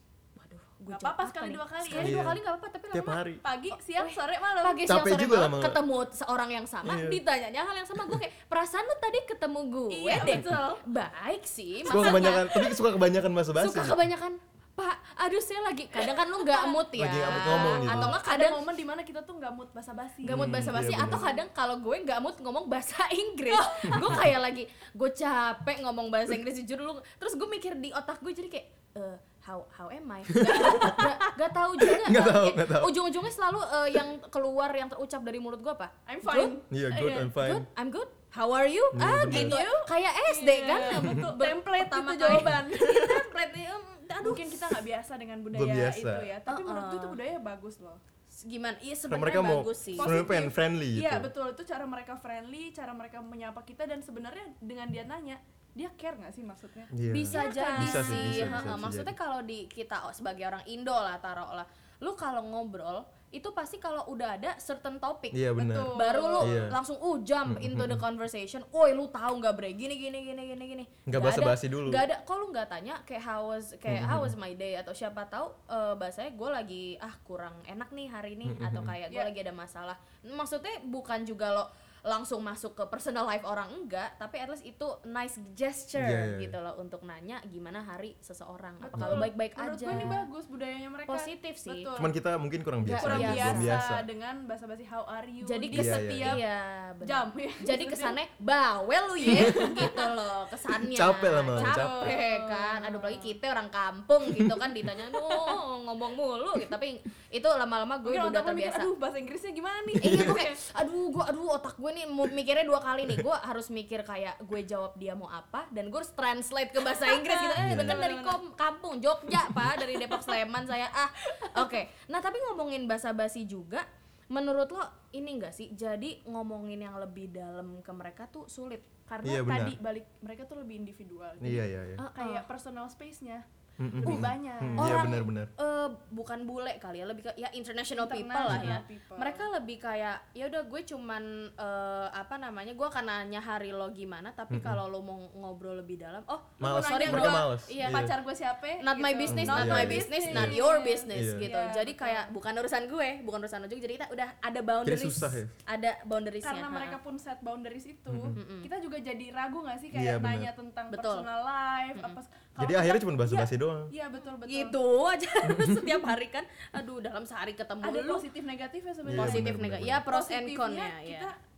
waduh gue Gak jawab apa-apa sekali nih?" dua kali sekali ya. dua Iya. kali nggak apa-apa tapi Tiap lama Oh, eh. hari. Pagi, siang, sore, malam. pagi siang Capek sore juga malam lama-lama. ketemu seorang yang sama Iya. ditanyanya hal yang sama gue kayak perasaan lu tadi ketemu gue Iya, deh betul. baik sih Suka kebanyakan, tapi suka kebanyakan bahasa basi. suka kebanyakan pak aduh saya lagi kadang kan lu nggak mood ya Lagi nggak mood ngomong gitu. atau nggak ada kadang momen dimana kita tuh nggak mood basa-basi. nggak mood Hmm, bahasa basi iya atau benar. kadang kalau gue nggak mood ngomong bahasa Inggris Oh. gue kayak lagi gue capek ngomong bahasa Inggris jujur lu terus gue mikir di otak gue jadi kayak eh, how how am I gak, gak, gak tahu juga Nggak tahu, kayak nggak tahu. ujung-ujungnya selalu eh, yang keluar yang terucap dari mulut gue apa I'm Good? fine. Iya, good, I'm fine. good I'm good how are you Iya, ah benar. gitu kayak SD Iya, kan betul. Ber- Template gitu, pertama itu kali. jawaban. Iya, template em, aduh mungkin kita nggak biasa dengan budaya Belum biasa. itu ya tapi Uh-uh. menurutku itu budaya bagus loh gimana iya Karena sebenarnya mereka mau bagus sih sebenarnya pengen Positif. friendly gitu. iya betul itu cara mereka friendly cara mereka menyapa kita dan sebenarnya dengan dia nanya dia care nggak sih maksudnya Iya. bisa Iya kan? jadi Bisa sih, sih, bisa, ha-ha. bisa, bisa maksudnya jadi. kalau di kita o- sebagai orang Indo lah taruh lah lu kalau ngobrol itu pasti kalau udah ada certain topic Iya benar. Betul. baru lu Iya. langsung uh jump into the conversation woi lu tahu nggak bre gini gini gini gini gini Nggak Nggak ada- basa-basi dulu. nggak ada kok lu nggak tanya kayak how was kayak how was my day atau siapa tahu eh, bahasanya gue lagi ah kurang enak nih hari ini atau kayak gue Iya. lagi ada masalah maksudnya bukan juga lo langsung masuk ke personal life orang enggak tapi at least itu nice gesture Iya, iya, iya. gitu loh untuk nanya gimana hari seseorang apa Betul. kalau baik-baik menurut aja gue ini bagus budayanya mereka positif sih Betul. Cuman kita mungkin kurang Nggak biasa. kurang aja, Iya, biasa, belum biasa. dengan bahasa-bahasi how are you jadi di Iya, kesan iya, iya, iya. benar. jam ya jadi kesannya bawel lu ya gitu loh kesannya Capek lah malah, capek. kan aduh apalagi kita orang kampung gitu kan ditanya "Oh, ngomong mulu gitu tapi itu lama-lama gue mungkin udah orang mikir terbiasa aduh bahasa Inggrisnya gimana nih Eh, iya gue kayak aduh gue aduh otak gue nih mau mikirnya dua kali nih gue harus mikir kayak gue jawab dia mau apa dan gue harus translate ke bahasa Inggris gitu eh Iya. kan dari kom- kampung Jogja pak dari Depok Sleman saya ah oke nah tapi ngomongin bahasa basi juga menurut lo ini enggak sih jadi ngomongin yang lebih dalam ke mereka tuh sulit karena Iya, benar. tadi balik mereka tuh lebih individual Jadi Iya, iya, iya. Ah, kayak personal space-nya Uh, Mm-mm. lebih banyak Mm, Iya, orang benar-benar. eh, bukan bule kali ya lebih ke ya international, people lah ya International people. mereka lebih kayak ya udah gue cuman eh, apa namanya gue akan nanya hari lo gimana tapi kalau lo mau ngobrol lebih dalam oh lo mau Males, nanya mereka gua- males. iya Iya. pacar gue siapa Not my gitu. business, Not not my my business, not business. your business Iya. gitu. Iya, Jadi betul. kayak bukan urusan gue, bukan urusan lo juga. Jadi kita udah ada boundaries, susah ya? ada boundariesnya. karena ha. mereka pun set boundaries itu Mm-mm. kita juga jadi ragu nggak sih Iya, kayak benar. tanya tentang Betul. personal life apa kalau Jadi kita- akhirnya cuma basa-basi Iya, doang. iya betul betul gitu aja setiap hari kan. Aduh dalam sehari ketemu ada lu positif negatifnya Iya, sebenarnya positif benar, nega. benar, Ya pros and Positifnya con-nya ya. kita